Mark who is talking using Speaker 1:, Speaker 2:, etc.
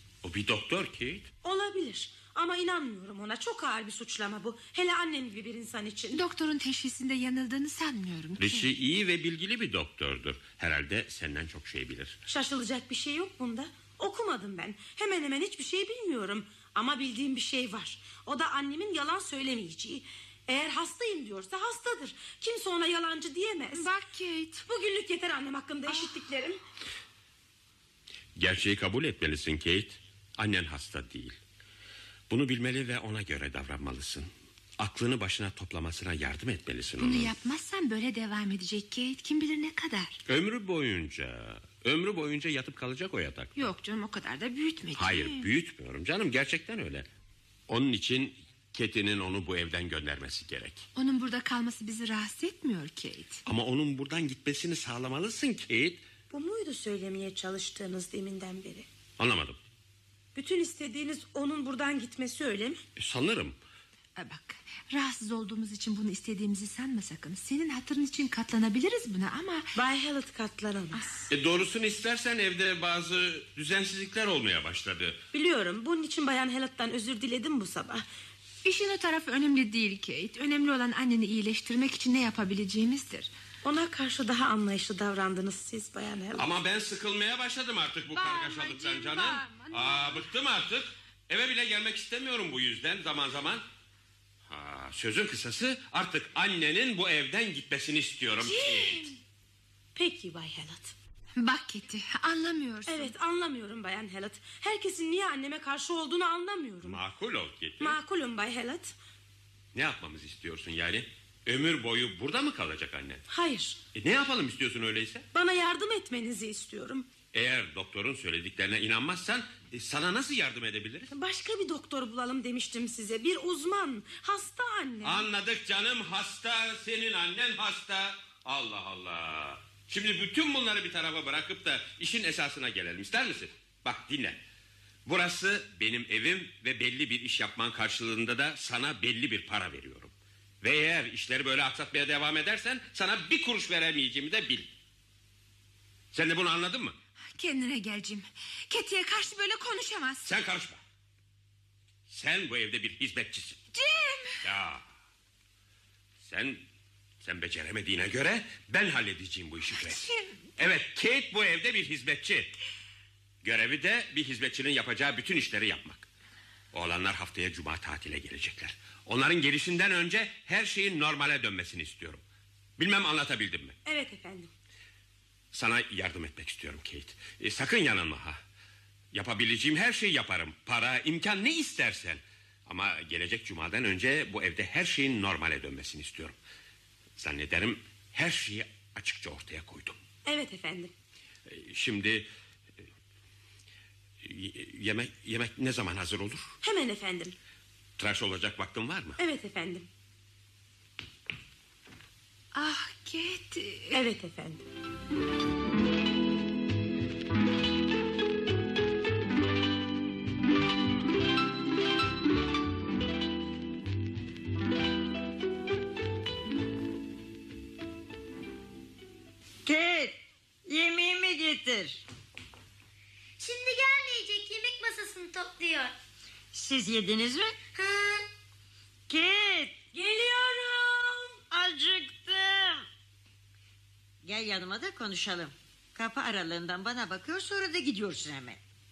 Speaker 1: O bir doktor Kate.
Speaker 2: Olabilir ama inanmıyorum ona. Çok ağır bir suçlama bu. Hele annem gibi bir insan için.
Speaker 3: Doktorun teşhisinde yanıldığını sanmıyorum.
Speaker 1: Rişi iyi ve bilgili bir doktordur. Herhalde senden çok şey bilir.
Speaker 2: Şaşılacak bir şey yok bunda. Okumadım ben. Hemen hemen hiçbir şey bilmiyorum. Ama bildiğim bir şey var. O da annemin yalan söylemeyeceği. Eğer hastayım diyorsa hastadır. Kimse ona yalancı diyemez.
Speaker 3: Bak Kate.
Speaker 2: Bugünlük yeter annem hakkında eşittiklerim.
Speaker 1: Gerçeği kabul etmelisin Kate. Annen hasta değil. Bunu bilmeli ve ona göre davranmalısın. Aklını başına toplamasına yardım etmelisin
Speaker 3: Bunu
Speaker 1: onun.
Speaker 3: yapmazsan böyle devam edecek Kate. Kim bilir ne kadar.
Speaker 1: Ömrü boyunca, ömrü boyunca yatıp kalacak o yatak.
Speaker 3: Yok canım o kadar da büyütme.
Speaker 1: Hayır büyütmüyorum canım gerçekten öyle. Onun için Kate'nin onu bu evden göndermesi gerek.
Speaker 3: Onun burada kalması bizi rahatsız etmiyor Kate.
Speaker 1: Ama onun buradan gitmesini sağlamalısın Kate.
Speaker 2: Bu muydu söylemeye çalıştığınız deminden beri?
Speaker 1: Anlamadım.
Speaker 2: Bütün istediğiniz onun buradan gitmesi öyle mi?
Speaker 1: E, Sanırım.
Speaker 3: E Bak rahatsız olduğumuz için bunu istediğimizi sanma sakın. Senin hatırın için katlanabiliriz buna ama...
Speaker 2: Bay Hallett katlanamaz.
Speaker 1: E, doğrusunu istersen evde bazı düzensizlikler olmaya başladı.
Speaker 2: Biliyorum bunun için Bayan Hallett'tan özür diledim bu sabah.
Speaker 3: ...işin o tarafı önemli değil Kate. Önemli olan anneni iyileştirmek için ne yapabileceğimizdir.
Speaker 2: Ona karşı daha anlayışlı davrandınız siz Bayan Hallett.
Speaker 1: Ama ben sıkılmaya başladım artık bu kargaşalıktan
Speaker 3: anacığım,
Speaker 1: canım.
Speaker 3: bağırma, ne
Speaker 1: Aa, bıktım artık. Eve bile gelmek istemiyorum bu yüzden zaman zaman. Ha, sözün kısası artık annenin bu evden gitmesini istiyorum. Kate.
Speaker 2: Peki Bay Hallett.
Speaker 3: Bak Kate anlamıyorsun.
Speaker 2: Evet anlamıyorum Bayan Hallett. Herkesin niye anneme karşı olduğunu anlamıyorum.
Speaker 1: Makul ol Kate.
Speaker 2: Makulüm Bay Hallett.
Speaker 1: Ne yapmamızı istiyorsun yani? Ömür boyu burada mı kalacak annen?
Speaker 2: Hayır
Speaker 1: E, ne yapalım istiyorsun öyleyse?
Speaker 2: bana yardım etmenizi istiyorum.
Speaker 1: Eğer doktorun söylediklerine inanmazsan e, sana nasıl yardım edebiliriz?
Speaker 2: Başka bir doktor bulalım demiştim size. Bir uzman. Hasta anne.
Speaker 1: Anladık canım hasta senin annen hasta. Allah Allah. Şimdi bütün bunları bir tarafa bırakıp da işin esasına gelelim ister misin? Bak dinle. Burası benim evim ve belli bir iş yapman karşılığında da sana belli bir para veriyorum. Ve eğer işleri böyle aksatmaya devam edersen sana bir kuruş veremeyeceğimi de bil. Sen de bunu anladın mı?
Speaker 3: Kendine gel Jim. Kate'ye karşı böyle konuşamazsın.
Speaker 1: Sen karışma. Sen bu evde bir hizmetçisin.
Speaker 3: Jim!
Speaker 1: Ya. Sen sen beceremediğine göre ben halledeceğim bu işi. Fred.
Speaker 3: Jim!
Speaker 1: Evet, Kate bu evde bir hizmetçi. Görevi de bir hizmetçinin yapacağı bütün işleri yapmak. Oğlanlar haftaya cuma tatile gelecekler. Onların gelişinden önce her şeyin normale dönmesini istiyorum. Bilmem anlatabildim mi?
Speaker 2: Evet efendim.
Speaker 1: Sana yardım etmek istiyorum Kate. E, sakın yanılma ha. Yapabileceğim her şeyi yaparım. Para, imkan ne istersen. Ama gelecek cumadan önce bu evde her şeyin normale dönmesini istiyorum. Zannederim her şeyi açıkça ortaya koydum.
Speaker 2: Evet efendim.
Speaker 1: E, şimdi e, y- yemek yemek ne zaman hazır olur?
Speaker 2: Hemen efendim.
Speaker 1: Tıraş olacak vaktin var mı?
Speaker 2: Evet efendim.
Speaker 3: Ah Kate.
Speaker 2: Evet efendim.
Speaker 4: Kate yemeğimi getir.
Speaker 5: Şimdi gelmeyecek yemek masasını
Speaker 4: Siz yediniz mi?
Speaker 5: Hı.
Speaker 4: Kit
Speaker 2: Geliyorum.
Speaker 4: acıktım. Gel yanıma da konuşalım. Kapı aralığından bana bakıyor sonra da gidiyorsun hemen.